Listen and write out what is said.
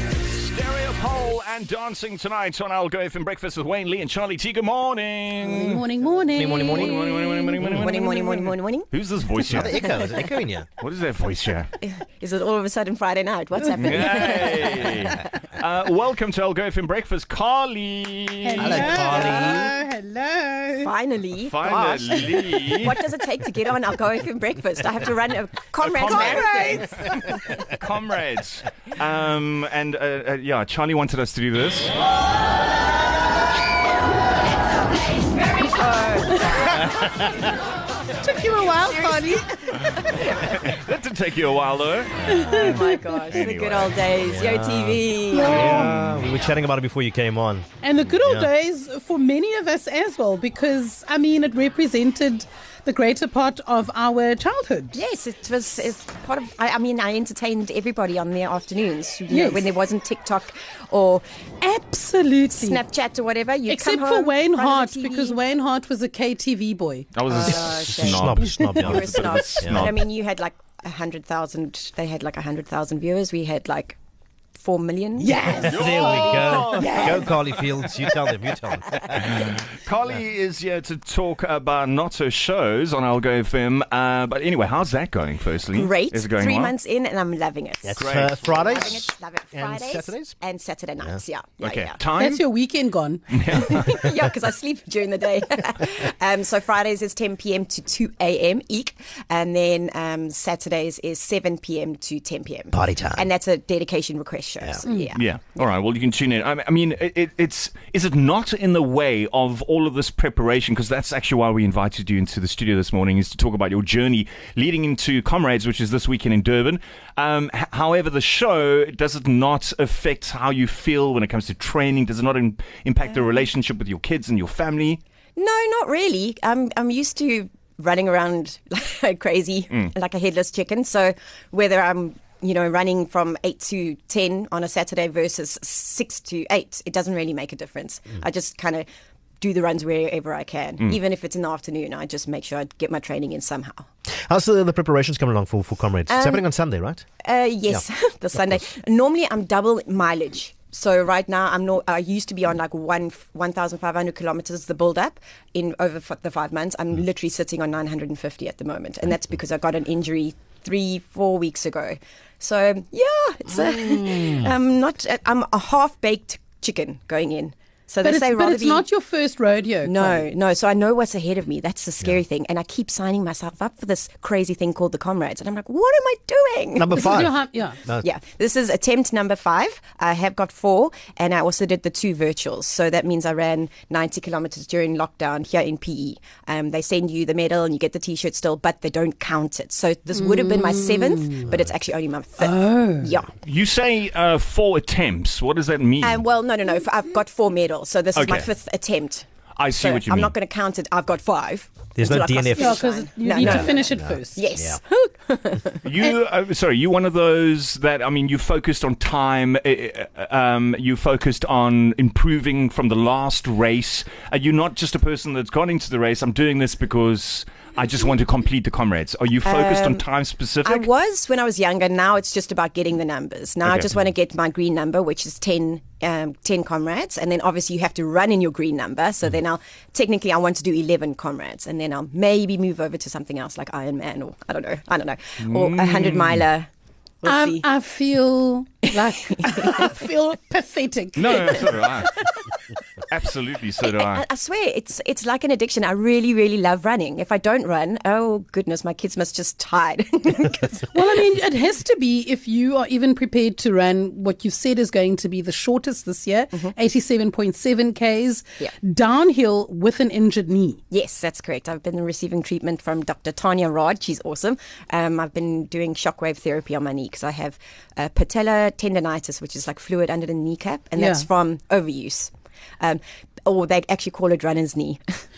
Stereo pole and dancing tonight on I'll Go FM Breakfast with Wayne Lee and Charlie T. Good morning. Morning, morning. Mm. Morning, morning, morning. morning. Morning, morning, morning, morning, morning. Who's this voice Another here? echo. Is it echo in here? What is that voice here? Is it all of a sudden Friday night? What's happening? Yay. Uh, welcome to I'll Go FM Breakfast, Carly. Hello, Carly. Hello. Finally. gosh. Finally. What does it take to get on Algoa for breakfast? I have to run a comrades comrade. marathon. Comrades. Um, and uh, uh, yeah, Charlie wanted us to do this. Took you a while, Connie. That did take you a while, though. Oh my gosh, the good old days. Yo TV. Yeah, we were chatting about it before you came on. And the good old Yeah. days for many of us as well, because I mean, it represented the greater part of our childhood. Yes, it was it's part of. I, I mean, I entertained everybody on their afternoons you know, Yes. when there wasn't TikTok or Absolutely. Snapchat or whatever. You Except come for home, Wayne run on the Hart, TV. because Wayne Hart was a KTV boy. I was Oh, a shame. snob. Snob, snob, yeah. You were a snob. snob. But I mean, you had like a hundred thousand. They had like a hundred thousand viewers. We had like four million. Yes. There we go. Go, Carly Fields. You tell them. You tell them. Carly is here to talk about not her shows on I'll Go FM. Uh, but anyway, how's that going, firstly? Great. Is it going Three well? months in, and I'm loving it. That's Great. uh, Loving Fridays it. Love it. and Fridays Saturdays. and Saturday nights. Yeah. Yeah. Okay. Yeah. Time? That's your weekend gone. yeah, because I sleep during the day. um, so Fridays is 10 p.m. to 2 a.m. Eek, and then um, Saturdays is 7 p.m. to 10 p.m. Party time. And that's a dedication request show. Yeah. So, yeah. Yeah. Mm. All right. Well, you can tune in. I, I mean, it, it's is it not in the way of all of this preparation? Because that's actually why we invited you into the studio this morning is to talk about your journey leading into Comrades, which is this weekend in Durban. Um, h- however, the show does it not affect how you feel when it comes to training? Does it not im- impact the Uh. relationship with your kids and your family? No, not really. I'm I'm used to running around like crazy, like a headless chicken. So whether I'm you know running from eight to ten on a Saturday versus six to eight, it doesn't really make a difference. I just kind of do the runs wherever I can, even if it's in the afternoon. I just make sure I get my training in somehow. How's the, the preparations coming along for, for comrades? it's happening on Sunday, right? Uh, yes, the Sunday. Normally, I'm double mileage. So right now, I'm not. I used to be on like one one thousand five hundred kilometers the build up in over f- the five months. I'm Mm. literally sitting on nine hundred and fifty at the moment, and that's because I got an injury three four weeks ago. So yeah, it's a, Mm. I'm not. I'm a half baked chicken going in. But So they it's, say but rather it's be- not your first rodeo. no, Connie. no. So I know what's ahead of me. That's the scary thing. And I keep signing myself up for this crazy thing called the comrades. And I'm like, what am I doing? Number This is five. your hum- yeah. No, Yeah, this is attempt number five. I have got four, and I also did the two virtuals. So that means I ran 90 kilometers during lockdown here in PE. Um, they send you the medal and you get the t shirt still, but they don't count it. So this would have been my seventh, but it's actually only my fifth. Oh. Yeah. You say uh, four attempts. What does that mean? And well, no, no, no. f- I've got four medals. So this is my Okay. fifth attempt. I see So what you I'm mean. not going to count it. I've got five. There's no until I cross the DNF. Yeah, because finish line. you No, need no, to no. finish it first. Yes. You uh, sorry, you one of those that I mean, you focused on time. uh, uh, Um, you focused on improving from the last race. Are you not just a person that's gone into the race? I'm doing this because I just want to complete the comrades. Are you focused Um, on time specific? I was when I was younger. Now it's just about getting the numbers. Now I Okay. just want to get my green number, which is 10, um, 10 comrades. And then obviously you have to run in your green number. So Mm-hmm. then I'll technically I want to do 11 comrades. And then I'll maybe move over to something else like Ironman or I don't know. I don't know. Or a Mm. 100 miler. We'll I, Um, see. Um, I feel like I feel pathetic. no, no, so do I. Absolutely, so do I. I, I swear, it's it's like an addiction. I really, really love running. If I don't run, oh goodness, my kids must just hide. Well, I mean, it has to be if you are even prepared to run what you've said is going to be the shortest this year, Mm-hmm. 87.7 Ks, Yeah. downhill with an injured knee. Yes, that's correct. I've been receiving treatment from Dr. Tanya Rod. She's awesome. Um, I've been doing shockwave therapy on my knee because I have uh, patella tendonitis, which is like fluid under the kneecap, and that's Yeah. from overuse. Um, or they actually call it runner's knee.